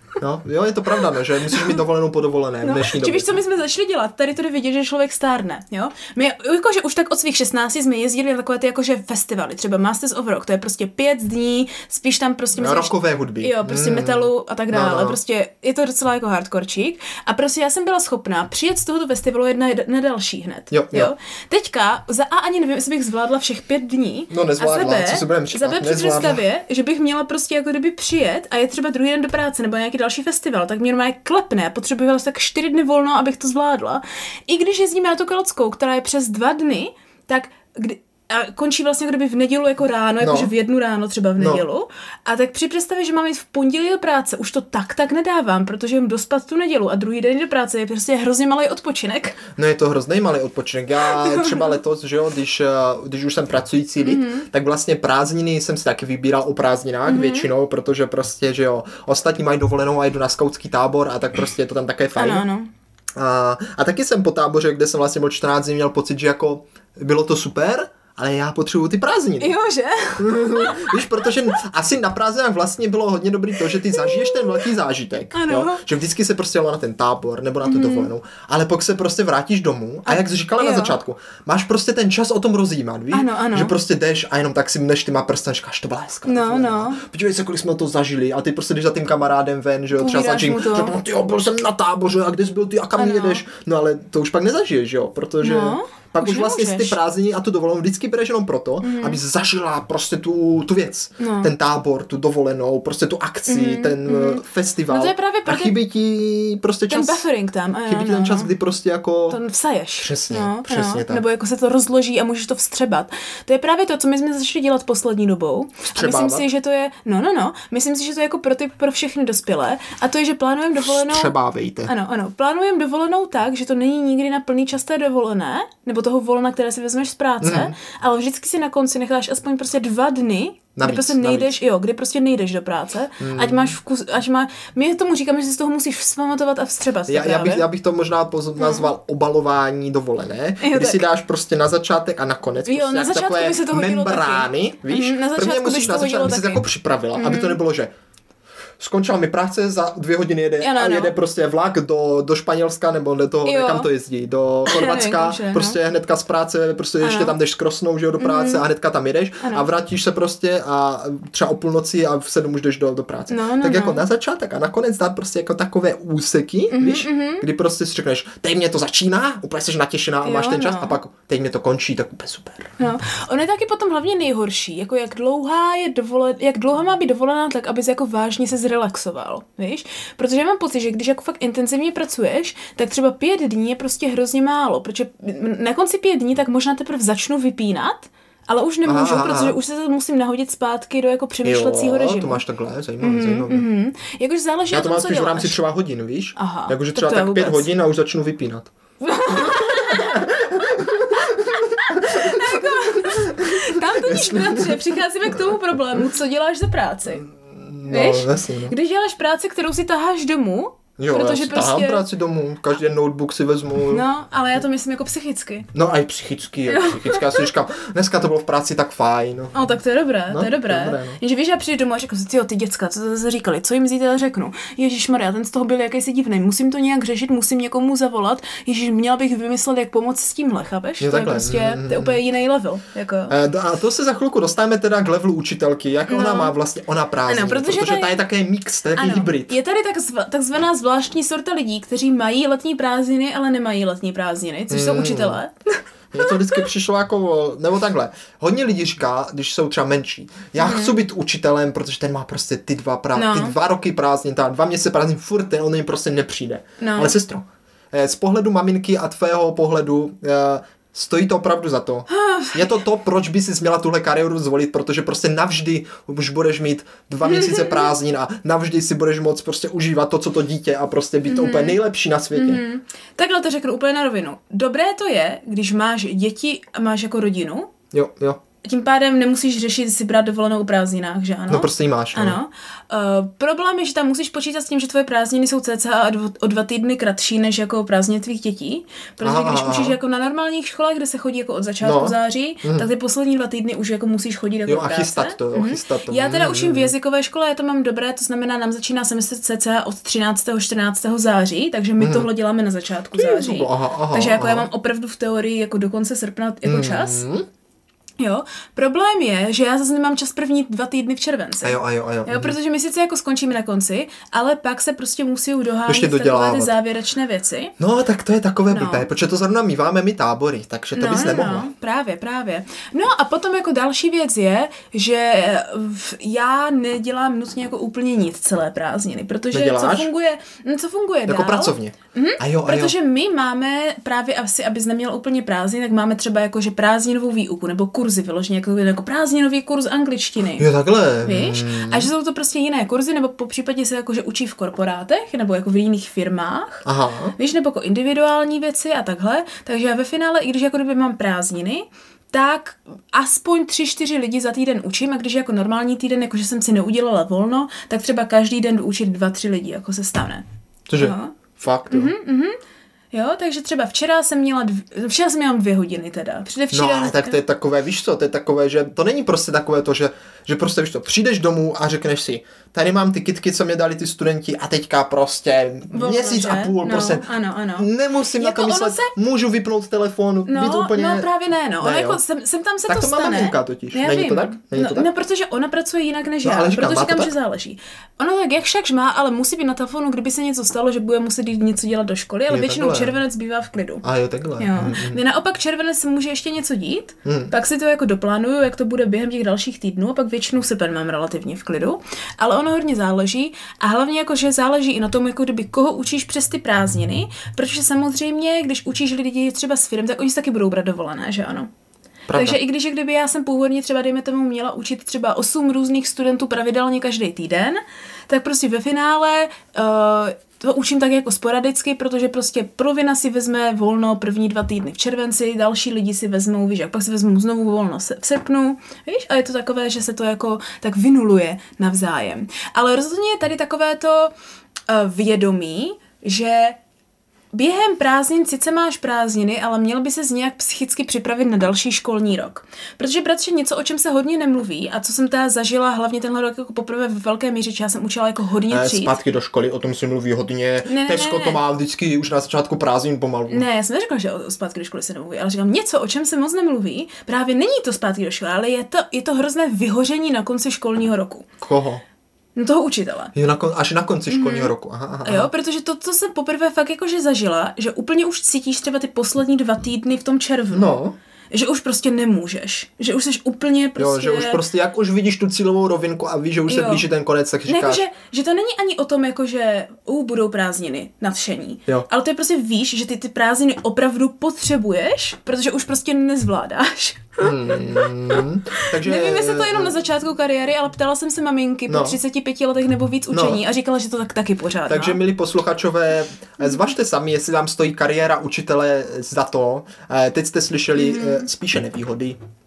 No, jo, je to pravda, no, že musíš mít dovolenou po dovolené v No, dnešní či době. víš, co my jsme začali dělat? Tady to jde vidět, že člověk stárne, jo? My, jakože už tak od svých 16 jsme jezdili na takové ty jakože festivaly, třeba Masters of Rock, to je prostě pět dní, spíš tam prostě... No, myslím, že- Rockové hudby. Jo, prostě Mm. metalu a tak No, dále, no. prostě je to docela jako hardkorčík. A prostě já jsem byla schopná přijet z tohoto festivalu jedna na další hned. Jo, jo. Teďka za A ani nevím, jestli bych zvládla všech pět dní. No, nezvládla, a za B, co si budem Za B říkat, při nezvládla. představě, že bych měla prostě jako kdyby přijet a je třeba druhý den do práce nebo nějaký další festival, tak mě normálně klepne. Potřebovala jsem tak čtyři dny volno, abych to zvládla. I když jezdíme na tu Kalockou, která je přes dva dny, tak kdy, a končí vlastně jako kdyby v nedělu jako ráno, No. jakože v jednu ráno třeba v No. nedělu. A tak při představě, že mám jít v pondělí do práce, už to tak tak nedávám, protože jim dospat tu nedělu a druhý den do práce je prostě hrozně malý odpočinek. No je to hrozný malý odpočinek. Já třeba letos, že jo, když, eh, když už jsem pracující lid, Mhm. mm-hmm. tak vlastně prázdniny jsem si taky vybíral o prázdninách mm-hmm. většinou, protože prostě, že jo, ostatní mají dovolenou a jdu na skautský tábor a tak prostě je to tam také fajn. Ano, ano. A, a taky jsem po táboře, kde jsem vlastně byl 14 dní, měl pocit, že jako bylo to super, ale já potřebuju ty prázdniny. Jo, že? Víš, protože asi na prázdninách vlastně bylo hodně dobrý to, že ty zažiješ ten velký zážitek. Ano. Mhm. Jo? Že vždycky se prostě jelo na ten tábor nebo na tu dovolenou, ale pak se prostě vrátíš domů a, A- jak jsi říkala na jo. začátku, máš prostě ten čas o tom rozjímat, víš? Ano, ano. Že prostě jdeš a jenom tak si mneš těma prsten, říkáš, to byla hezká. No, dovolená. no. Podívej se, kolik jsme to zažili a ty prostě jdeš za tím kamarádem ven, že jo, třeba za Povídáš Jim, mu to. že no, tyjo, byl jsem na táboře a kde jsi byl ty a kam Ano. jedeš? No ale to už pak nezažiješ, že jo, protože No, pak už už, vlastně si ty nemůžeš. prázdniny a tu dovolenou vždycky bereš jenom proto, mm. aby zažila prostě tu, tu věc. Mhm. No. Mhm, Ten tábor, tu dovolenou, prostě tu akci, mm. ten mm. festival. No to je právě a proto- chybí ti prostě Ten čas. buffering tam. Ano, Chybí ti ano. ten čas, kdy prostě jako... To vsaješ. Přesně, přesně tak. Nebo jako se to rozloží a můžeš to vstřebat. To je právě to, co my jsme začali dělat poslední dobou. A myslím Vstřebávat? si, že to je, no, no, no, myslím si, že to je jako pro ty, pro všechny dospělé. A to je, že plánujeme dovolenou. Vstřebávejte. Ano, ano. Plánujeme dovolenou tak, že to není nikdy na plný čas té dovolené, nebo toho volna, které si vezmeš z práce, Mhm. mm. ale vždycky si na konci necháš aspoň prostě dva dny, kdy Navíc, prostě navíc. Mhm. nejdeš, jo, kdy prostě nejdeš do práce, mm. ať máš vkus, ať má, my tomu říkáme, že si z toho musíš vzpamatovat a vstřebat. Já, to já, bych, právě. já bych to možná poz- nazval obalování dovolené, Jo, jo, kdy tak. si dáš prostě na začátek a na konec. Jo, prostě na jak začátku takové by se to hodilo membrány, taky. víš? Mhm, na Prvně začátku by musíš se to na začátku, hodilo musíš taky. Mhm. jako připravila, aby to nebylo, že skončila mi práce, za dvě hodiny jede, Ano, a ano. jede prostě vlak do, do Španělska nebo do toho, no. Jo. kam to jezdí, do nevím, Chorvatska, kam všude, no. prostě hnedka z práce, prostě Ano. Mhm. ještě tam jdeš krosnou, že jo, do práce a hnedka tam jedeš Ano. a vrátíš se prostě a třeba o půlnoci a v sedm už jdeš do, do práce. No, no, tak jako no. na začátek a nakonec dát prostě jako takové úseky, Mhm, mm-hmm, víš, mm-hmm. kdy prostě si řekneš, teď mě to začíná, úplně jsi natěšená a Jo, máš ten čas no. a pak teď mě to končí, tak úplně super. No. Ono je taky potom hlavně nejhorší, jako jak dlouhá je dovolen, jak dlouhá má být dovolená, tak abys jako vážně se zrelaxoval, víš? Protože já mám pocit, že když jako fakt intenzivně pracuješ, tak třeba pět dní je prostě hrozně málo, protože na konci pět dní tak možná teprve začnu vypínat, ale už nemůžu, Aha. protože už se zase musím nahodit zpátky do jako přemýšlecího režimu. to máš takhle, zajímavé, zajímavé. Mhm. Jakož záleží Já na to tom, mám co spíš v děláš. rámci třeba hodin, víš? Aha, Jakože tak třeba to já tak pět vůbec. hodin a už začnu vypínat. Tam to nic bratře, přicházíme k tomu problému, co děláš za práci. No, Víš? jasně, no. Když děláš práci, kterou si taháš domů, Jo, Protože Protože já si prostě... prostě- práci domů, každý den notebook si vezmu. No, No, ale já to myslím jako psychicky. no a i psychicky, jo. psychicky. Já si říkám, dneska to bylo v práci tak fajn. No, tak to je dobré, No, to je dobré. dobré, no. Jenže víš, já přijdu domů a řeknu si, tyjo, ty děcka, co to zase říkali, co jim zítra řeknu. Ježíš Maria, ten z toho byl jakýsi divný, musím to nějak řešit, musím někomu zavolat. Ježíš, měla bych vymyslet, jak pomoct s tímhle, chápeš? Jo, to je takhle. prostě, Mm, to je úplně jiný level. Jako. Eh, do- A to se za chvilku dostáváme teda k levelu učitelky, jak no. ona má vlastně ona prázdniny, Ano, protože protože tady- ta je také mix, to je takový hybrid. Je tady tak zva, takzvaná zvláštní sorta lidí, kteří mají letní prázdniny, ale nemají letní prázdniny, což jsou Mm. učitelé. Mně to vždycky přišlo jako, nebo takhle, hodně lidí říká, když jsou třeba menší, já hmm. chci být učitelem, protože ten má prostě ty dva, prá- Mhm. No. no. ty dva roky prázdnin, ta dva měsíce prázdnin, furt ten on jim prostě nepřijde. No. Ale sestro, eh, z pohledu maminky a tvého pohledu, eh, Stojí to opravdu za to. Je to to, proč by si měla tuhle kariéru zvolit, protože prostě navždy už budeš mít dva měsíce prázdnin a navždy si budeš moct prostě užívat to, co to dítě a prostě být Mhm. to úplně nejlepší na světě. Hmm. Takhle to řeknu úplně na rovinu. Dobré to je, když máš děti a máš jako rodinu, Jo, jo. tím pádem nemusíš řešit si brát dovolenou o prázdninách, že ano? No, prostě ji máš. No. Ano. Uh, problém je, že tam musíš počítat s tím, že tvoje prázdniny jsou cca o dvo- o dva týdny kratší než jako prázdniny tvých dětí. Protože Aha, když aha, učíš aha. jako na normálních školách, kde se chodí jako od začátku No. no. září, mm. tak ty poslední dva týdny už jako musíš chodit jako Jo, do a práce. chystat to, jo, chystat to. Já teda Mm, učím v jazykové škole, já to mám dobré, to znamená, nám začíná semestr cca od 13. 14. září, takže my tohle děláme na začátku září. zhruba, Mhm. aha, aha, takže jako já aha. mám opravdu v teorii jako do konce srpna jako čas. Mm. Jo, problém je, že já zase nemám čas první dva týdny v červenci. A jo, a jo, a jo. Jo, protože my sice jako skončíme na konci, ale pak se prostě musí dohánět Ještě takové dodělávat. ty závěrečné věci. No, tak to je takové No. blbé, protože to zrovna míváme my tábory, takže to no, bys no, nemohla. no, právě, právě. No a potom jako další věc je, že eh, v- já nedělám nutně jako úplně nic celé prázdniny, protože co Neděláš? funguje, hm, co funguje Jako dál, Mhm, pracovně. Mm, a jo, a jo. Protože my máme právě asi, abys neměl úplně prázdnin, tak máme třeba jako, že prázdninovou výuku nebo kurzy vyloženě, jako, jako prázdninový kurz angličtiny. Jo, takhle. Mm. víš? Hmm. A že jsou to prostě jiné kurzy, nebo po případě se jakože učí v korporátech, nebo jako v jiných firmách. Aha. Víš, nebo jako individuální věci a takhle. Takže já ve finále, i když jako kdyby mám prázdniny, tak aspoň tři, čtyři lidi za týden učím a když je jako normální týden, jakože jsem si neudělala volno, tak třeba každý den učit dva, tři lidi, jako se stane. Cože? Aha. Mhm, Fakt, jo. Jo, takže třeba včera jsem měla, dv... včera jsem měla dvě hodiny teda, předevčírem. No, ale tak to je takové, víš co, to je takové, že to není prostě takové to, že, že prostě, víš to, přijdeš domů a řekneš si, tady mám ty kitky, co mě dali ty studenti a teďka prostě Volno, měsíc a že? půl, No, prostě ano, ano. nemusím Jako na to ono myslet, se- můžu vypnout telefon, být No, úplně... no právě ne, no. Ne, Ne, jo. jako sem, sem tam se Tak to, to má stane. maminka totiž. Já Není to vím. tak? Není no, to tak? no, protože ona pracuje jinak než No, já, ale říkám, proto má to říkám, tak? že záleží. Ono tak jak všakž má, ale musí být na telefonu, kdyby se něco stalo, že bude muset jít něco dělat do školy, ale Jo, většinou takhle. červenec bývá v klidu. A jo, takhle. Jo. Mm. Kdy naopak červenec se může ještě něco dít, Hmm. pak si to jako doplánuju, jak to bude během těch dalších týdnů, a pak většinou srpen mám relativně v klidu, ale ono hodně záleží a hlavně jako, že záleží i na tom, jako kdyby koho učíš přes ty prázdniny, protože samozřejmě, když učíš lidi třeba s firm, tak oni si taky budou brát dovolené, že ano. Pravda. Takže i když kdyby já jsem původně třeba, dejme tomu, měla učit třeba 8 různých studentů pravidelně každý týden, tak prostě ve finále uh, to učím tak jako sporadicky, protože prostě provina si vezme volno první dva týdny v červenci, další lidi si vezmou, víš, jak pak si vezmou znovu volno se- v srpnu, víš, a je to takové, že se to jako tak vynuluje navzájem. Ale rozhodně je tady takové to uh, vědomí, že Během prázdnin sice máš prázdniny, ale měl by se z nějak psychicky připravit na další školní rok. Protože bratře něco, o čem se hodně nemluví a co jsem teda zažila hlavně tenhle rok jako poprvé v velké míře, že já jsem učila jako hodně Eh, tříd. Zpátky do školy, o tom se mluví hodně. Ne, ne, Tesco ne, ne. to má vždycky už na začátku prázdnin pomalu. Ne, já jsem neřekla, že o o zpátky do školy se nemluví, ale říkám něco, o čem se moc nemluví. Právě není to zpátky do školy, ale je to, je to hrozné vyhoření na konci školního roku. Koho? No toho učitele. Jo, na kon, až na konci Mhm. školního roku. Aha, aha. A Jo, protože to, co jsem poprvé fakt jakože zažila, že úplně už cítíš třeba ty poslední dva týdny v tom červnu, No, že už prostě nemůžeš, že už jsi úplně jo, prostě... že už prostě, jak už vidíš tu cílovou rovinku a víš, že už se Jo. blíží ten konec, tak prostě Ne, říkáš, jakože, že to není ani o tom, jako že uh, budou prázdniny, nadšení. Jo. Ale to je prostě víš, že ty ty prázdniny opravdu potřebuješ, protože už prostě nezvládáš. hmm, takže... eh, Nevím, jestli to jenom na začátku kariéry, ale ptala jsem se maminky No. po 35 letech nebo víc No. učení a říkala, že to tak taky pořád. Takže, má. milí posluchačové, eh, zvažte sami, jestli Mhm. vám stojí kariéra učitele za to. Eh, Teď jste slyšeli eh, spíše eh, nevýhody.